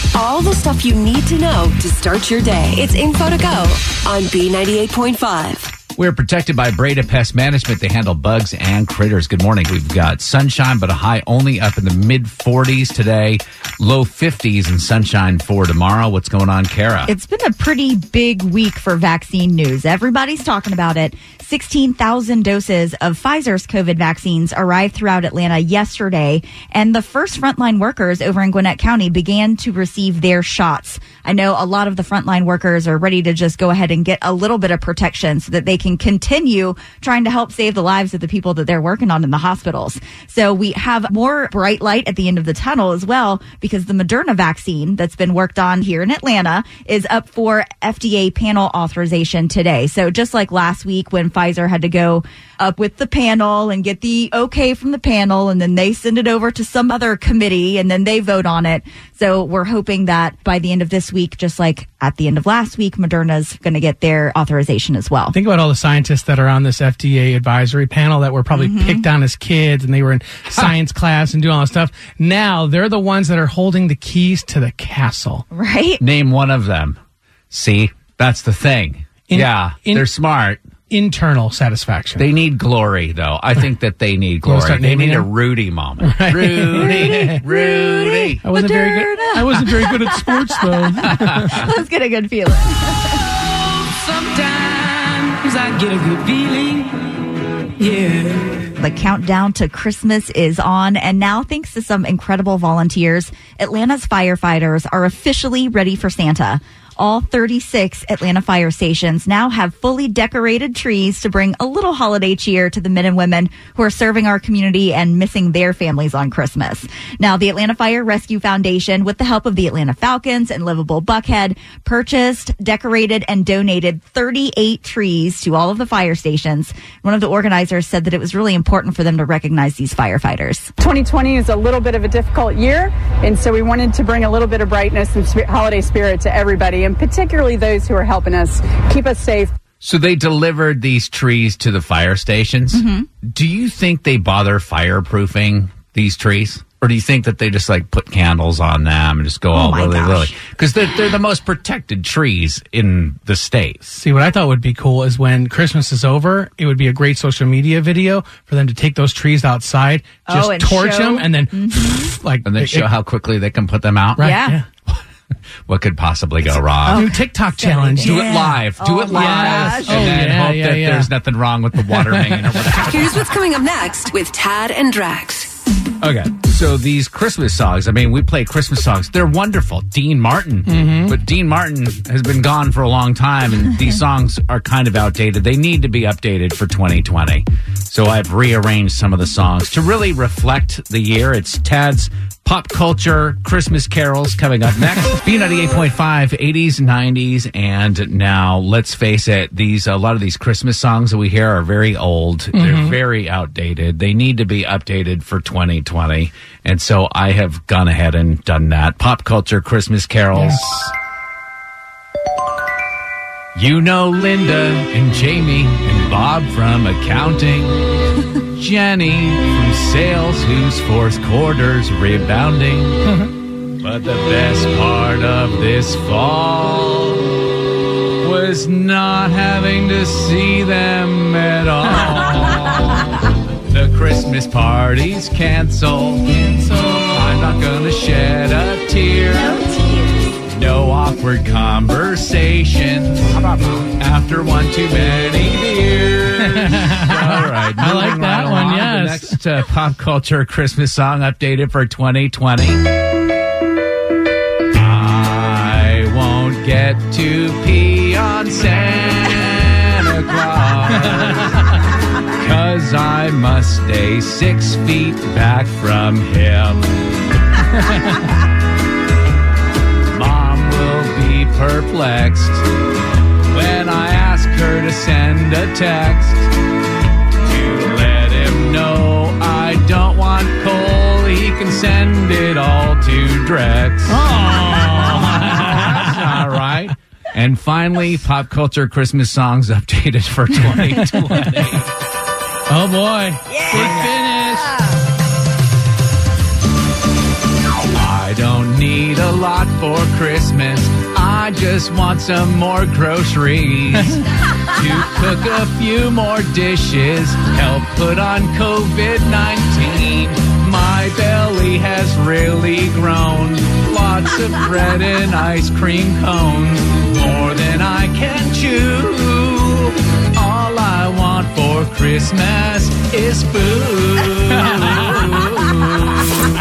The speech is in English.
All the stuff you need to know to start your day. It's info to go on B98.5. We're protected by Breda Pest Management. They handle bugs and critters. Good morning. We've got sunshine, but a high only up in the mid 40s today, low 50s, and sunshine for tomorrow. What's going on, Kara? It's been a pretty big week for vaccine news. Everybody's talking about it. 16,000 doses of Pfizer's COVID vaccines arrived throughout Atlanta yesterday, and the first frontline workers over in Gwinnett County began to receive their shots. I know a lot of the frontline workers are ready to just go ahead and get a little bit of protection so that they can continue trying to help save the lives of the people that they're working on in the hospitals. So we have more bright light at the end of the tunnel as well because the Moderna vaccine that's been worked on here in Atlanta is up for FDA panel authorization today. So just like last week when Pfizer had to go up with the panel and get the okay from the panel and then they send it over to some other committee and then they vote on it. So we're hoping that by the end of this week, just like at the end of last week, Moderna's going to get their authorization as well. Think about all the scientists that are on this FDA advisory panel that were probably Mm-hmm. picked on as kids and they were in science class and doing all this stuff. Now they're the ones that are holding the keys to the castle. Right? Name one of them. See, that's the thing. In- yeah, in- they're smart. Internal satisfaction. They need glory, though. I think that they need wanna glory. start They naming need a them? Rudy moment. Right. Rudy, Rudy. I wasn't very good. I wasn't very good at sports though. Let's get a good feeling. Sometimes I get a good feeling. Yeah. The countdown to Christmas is on, and now, thanks to some incredible volunteers, Atlanta's firefighters are officially ready for Santa. All 36 Atlanta fire stations now have fully decorated trees to bring a little holiday cheer to the men and women who are serving our community and missing their families on Christmas. Now, the Atlanta Fire Rescue Foundation, with the help of the Atlanta Falcons and Livable Buckhead, purchased, decorated, and donated 38 trees to all of the fire stations. One of the organizers said that it was really important for them to recognize these firefighters. 2020 is a little bit of a difficult year, and so we wanted to bring a little bit of brightness and sp- holiday spirit to everybody, and particularly those who are helping us keep us safe. So they delivered these trees to the fire stations. Mm-hmm. Do you think they bother fireproofing these trees? Or do you think that they just like put candles on them and just go all Oh my willy gosh. willy? Because they're, they're the most protected trees in the state. See, what I thought would be cool is when Christmas is over, it would be a great social media video for them to take those trees outside, just Oh, and torch show- Mm-hmm. them, and then like And they it- show how quickly they can put them out. Right, Yeah. what could possibly go wrong? Oh, New TikTok challenge. Do it live. Do it live. Oh, And then yeah, hope yeah, that yeah. there's nothing wrong with the water main or whatever. Here's what's coming up next with Tad and Drax. Okay. So these Christmas songs, I mean, we play Christmas songs. They're wonderful. Dean Martin. But Dean Martin has been gone for a long time, and these songs are kind of outdated. They need to be updated for 2020. So I've rearranged some of the songs to really reflect the year. It's Tad's Pop Culture Christmas Carols coming up next. B98.5, 80s, 90s, and now, let's face it, these a lot of these Christmas songs that we hear are very old. They're Mhm. very outdated. They need to be updated for 2020. And so I have gone ahead and done that. Pop culture Christmas carols. You know Linda and Jamie and Bob from accounting. Jenny from sales whose fourth quarter's rebounding. But the best part of this fall was not having to see them at all. the Christmas party's canceled. I'm not gonna shed a tear. No awkward conversations after one too many beers. All right, I like moving that right one, along. The yes. next uh, pop culture Christmas song updated for 2020. I won't get to pee on Santa Claus because I must stay six feet back from him. Mom will be perplexed when I ask her to send a text to let him know I don't want coal. He can send it all to Drex. all right. And finally, pop culture Christmas songs updated for 2020. oh boy. I don't need a lot for Christmas. I I just want some more groceries to cook a few more dishes, help put on COVID 19. My belly has really grown. Lots of bread and ice cream cones, more than I can chew. All I want for Christmas is food.